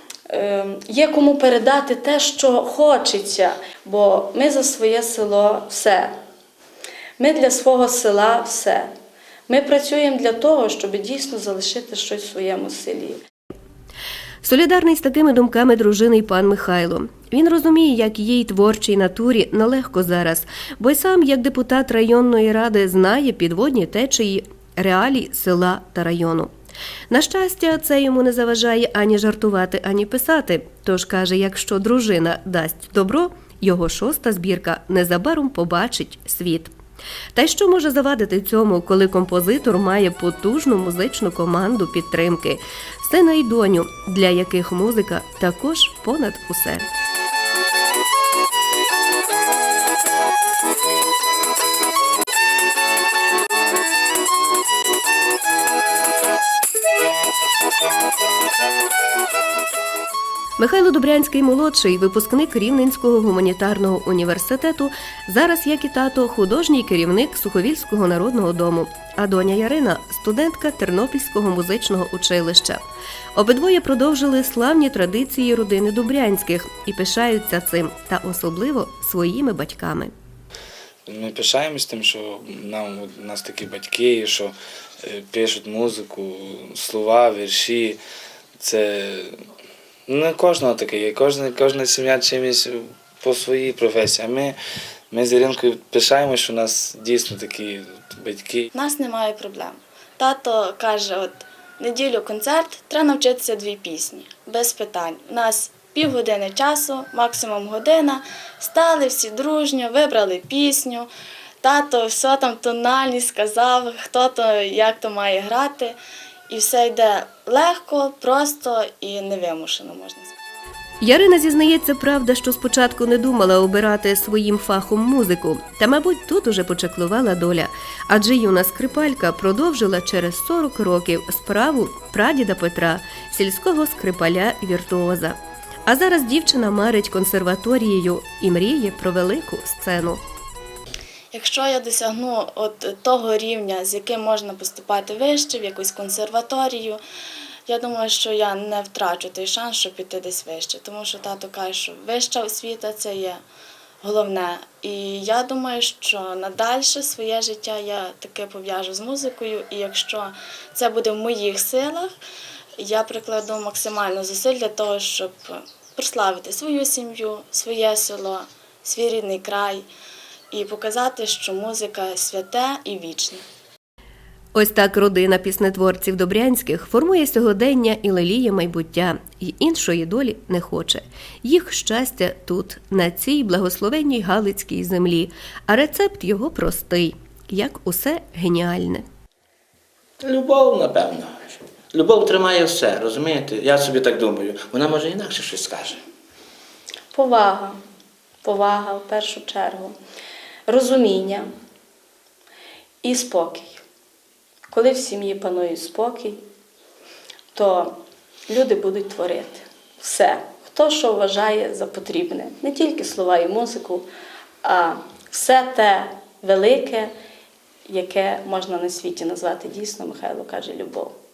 є кому передати те, що хочеться, бо ми за своє село все. Ми для свого села все. Ми працюємо для того, щоб дійсно залишити щось в своєму селі. Солідарний з такими думками дружини пан Михайло. Він розуміє, як їй творчій натурі нелегко зараз, бо й сам, як депутат районної ради, знає підводні течії реалій села та району. На щастя, це йому не заважає ані жартувати, ані писати. Тож каже, якщо дружина дасть добро, його шоста збірка незабаром побачить світ. Та й що може завадити цьому, коли композитор має потужну музичну команду підтримки, сина й доню, для яких музика також понад усе. Михайло Добрянський молодший, випускник Рівненського гуманітарного університету, зараз як і тато, художній керівник Суховільського народного дому. А доня Ярина студентка Тернопільського музичного училища. Обидвоє продовжили славні традиції родини Добрянських і пишаються цим, та особливо своїми батьками. Ми пишаємось тим, що нам у нас такі батьки, що е, пишуть музику, слова, вірші. Це не кожного таке є. Кожна, кожна сім'я чимось по своїй професії. А ми, ми з Іринкою пишаємось, що у нас дійсно такі батьки. У нас немає проблем. Тато каже: от неділю концерт, треба навчитися дві пісні. Без питань. У нас півгодини часу, максимум година. Стали всі дружньо, вибрали пісню. Тато все там тональність сказав, хто то як то має грати. І все йде легко, просто і невимушено, можна сказати. Ярина зізнається, правда, що спочатку не думала обирати своїм фахом музику, та, мабуть, тут уже почаклувала доля, адже юна скрипалька продовжила через 40 років справу прадіда Петра, сільського скрипаля віртуоза. А зараз дівчина марить консерваторією і мріє про велику сцену. Якщо я досягну от того рівня, з яким можна поступати вище, в якусь консерваторію, я думаю, що я не втрачу той шанс, щоб піти десь вище. Тому що тато каже, що вища освіта це є головне. І я думаю, що надальше своє життя я таке пов'яжу з музикою. І якщо це буде в моїх силах, я прикладу максимально зусиль для того, щоб прославити свою сім'ю, своє село, свій рідний край і показати, що музика святе і вічне. Ось так родина піснетворців Добрянських формує сьогодення і леліє майбуття, і іншої долі не хоче. Їх щастя тут, на цій благословенній Галицькій землі, а рецепт його простий, як усе геніальне. Любов, напевно. Любов тримає все, розумієте? Я собі так думаю. Вона може інакше щось скаже. Повага, повага в першу чергу, розуміння і спокій. Коли в сім'ї панує спокій, то люди будуть творити все, хто що вважає за потрібне, не тільки слова і музику, а все те велике, яке можна на світі назвати дійсно, Михайло каже, любов.